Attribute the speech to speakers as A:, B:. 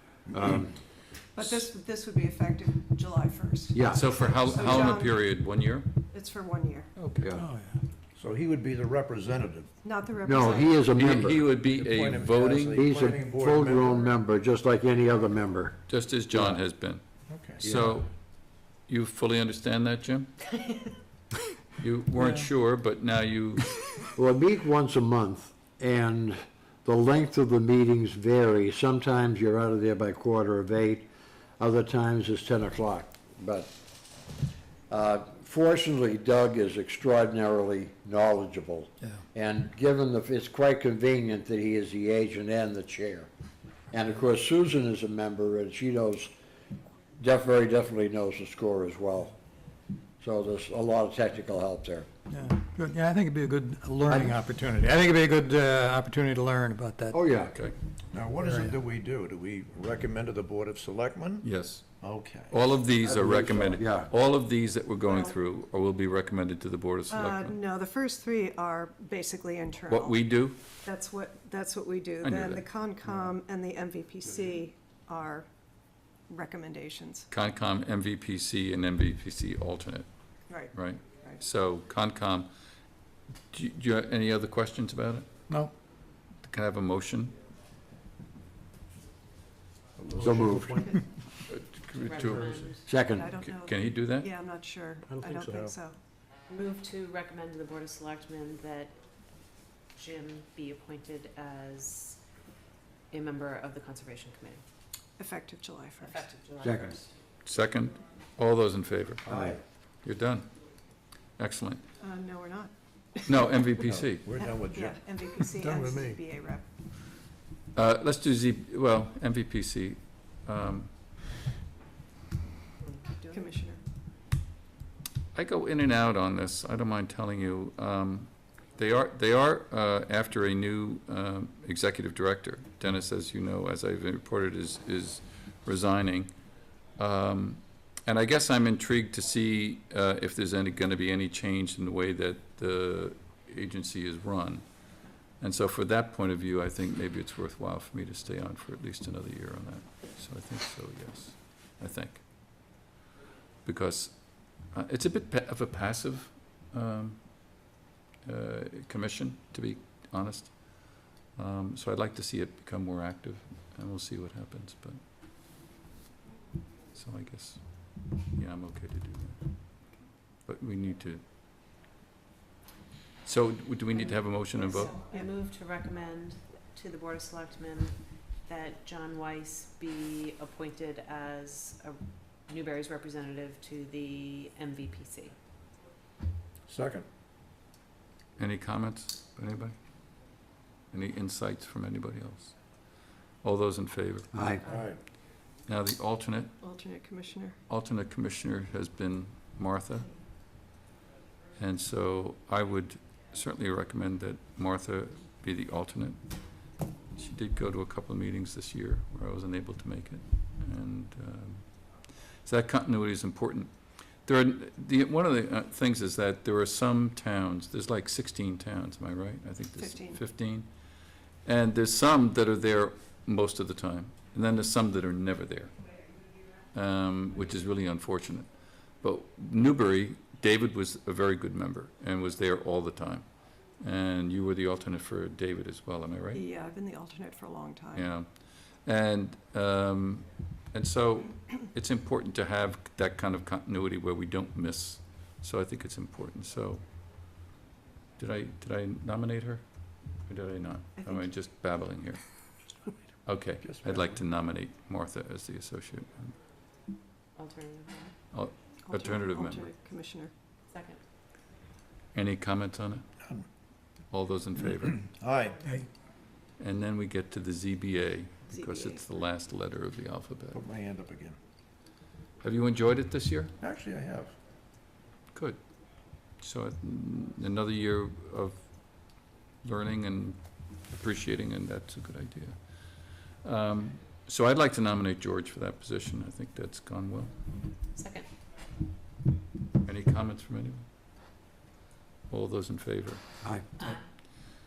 A: But this, this would be effective July 1st.
B: Yeah,
C: So for how,
A: So
C: how long a
A: John-
C: period, one year?
A: It's for one year,
D: Oh,
B: yeah.
D: So he would be the representative.
A: not the
B: No,
A: representative.
B: he is a
C: He- He
B: member.
C: would be a
D: Appoint him as
C: voting,
B: He's a
D: Planning board
B: full-grown member, just like any other member.
C: just as John has been.
D: Okay.
C: So you fully understand that, Jim? You weren't sure, but now you,
B: Well, we meet once a month, and the length of the meetings vary. Sometimes you're out of there by quarter of eight, other times it's ten o'clock. But uh, fortunately Doug is extraordinarily knowledgeable. And given the, it's quite convenient that he is the agent and the chair. And of course Susan is a member, and she knows, def, very definitely knows the score as well. So there's a lot of technical help there.
E: Yeah, good. Yeah, I think it'd be a good learning opportunity. I think it'd be a good uh, opportunity to learn about that.
B: Oh, yeah.
C: okay,
D: Now, what is it that we do? Do we recommend to the Board of Selectmen?
C: yes.
D: Okay.
C: All of these
B: I
C: are
B: believe so,
C: recommended.
B: yeah.
C: All of these that we're going through are- will be recommended to the Board of
A: Uh,
C: Selectmen.
A: no, the first three are basically internal.
C: What we do,
A: That's what, that's what we do.
C: I knew
A: Then the
C: that.
A: Concom and the MVPC are recommendations,
C: Concom, MVPC, and MVPC alternate,
A: right?
C: right?
A: Right.
C: So Concom, do you- do you have any other questions about it?
E: No,
C: Can I have a motion?
B: So moved.
C: Uh, to-
A: I
B: Second.
A: don't know.
C: Can he do that?
A: Yeah, I'm not sure.
D: I don't
A: I
D: think
A: don't
D: so.
A: think so.
F: Move to recommend to the Board of Selectmen that Jim be appointed as a member of the Conservation Committee,
A: Effective July 1st.
F: effective July
B: Second.
F: first.
C: Second, all those in favor?
B: Aye.
C: You're done. Excellent.
A: Uh, no, we're not.
C: No, MVPC.
D: We're done with Jim.
A: Yeah, MVPC
D: Done
A: and
D: with me.
A: ZBA rep.
C: Uh, let's do Z, well, MVPC. Um,
A: Commissioner.
C: I go in and out on this, I don't mind telling you. Um, they are, they are, uh, after a new, um, executive director. Dennis, as you know, as I've reported, is, is resigning. Um, and I guess I'm intrigued to see, uh, if there's any, gonna be any change in the way that the agency is run. And so for that point of view, I think maybe it's worthwhile for me to stay on for at least another year on that. So I think so, yes, I think. Because uh, It's a bit pa- of a passive um, uh, commission, to be honest. Um, So I'd like to see it become more active, and we'll see what happens, but, so I guess, yeah, I'm okay to do that. But we need to, so w- do we need to have a motion and vote?
F: I move to recommend to the Board of Selectmen that John Weiss be appointed as a Newberry's representative to the MVPC.
D: Second.
C: Any comments, by anybody? Any insights from anybody else? All those in favor?
B: Aye.
D: All right.
C: Now, the alternate,
A: Alternate commissioner.
C: alternate commissioner has been Martha. And so I would certainly recommend that Martha be the alternate. She did go to a couple of meetings this year where I was unable to make it. And um, so that continuity is important. There are, the, one of the uh, things is that there are some towns, there's like 16 towns, am I right? I think there's
A: Fifteen.
C: 15. And there's some that are there most of the time, and then there's some that are never there, um, which is really unfortunate. But Newbury, David was a very good member and was there all the time. And you were the alternate for David as well, am I right?
A: Yeah, I've been the alternate for a long time.
C: Yeah. And, um, and so it's important to have that kind of continuity where we don't miss. So I think it's important. So did I, did I nominate her? Or did I not?
A: I
C: Am I
A: think-
C: just babbling here? Okay,
D: Just
C: I'd like to nominate Martha as the associate. member.
F: Alternative,
A: Alternate-
C: alternative member.
A: alternate Commissioner.
F: second.
C: Any comments on it?
D: None.
C: All those in favor?
D: Aye.
C: And then we get to the ZBA, because
A: ZBA.
C: it's the last letter of the alphabet.
D: Put my hand up again.
C: Have you enjoyed it this year?
D: Actually, I have.
C: Good. So mm, another year of learning and appreciating, and that's a good idea. Um, So I'd like to nominate George for that position. I think that's gone well.
F: Second.
C: Any comments from anyone? All those in favor?
B: Aye.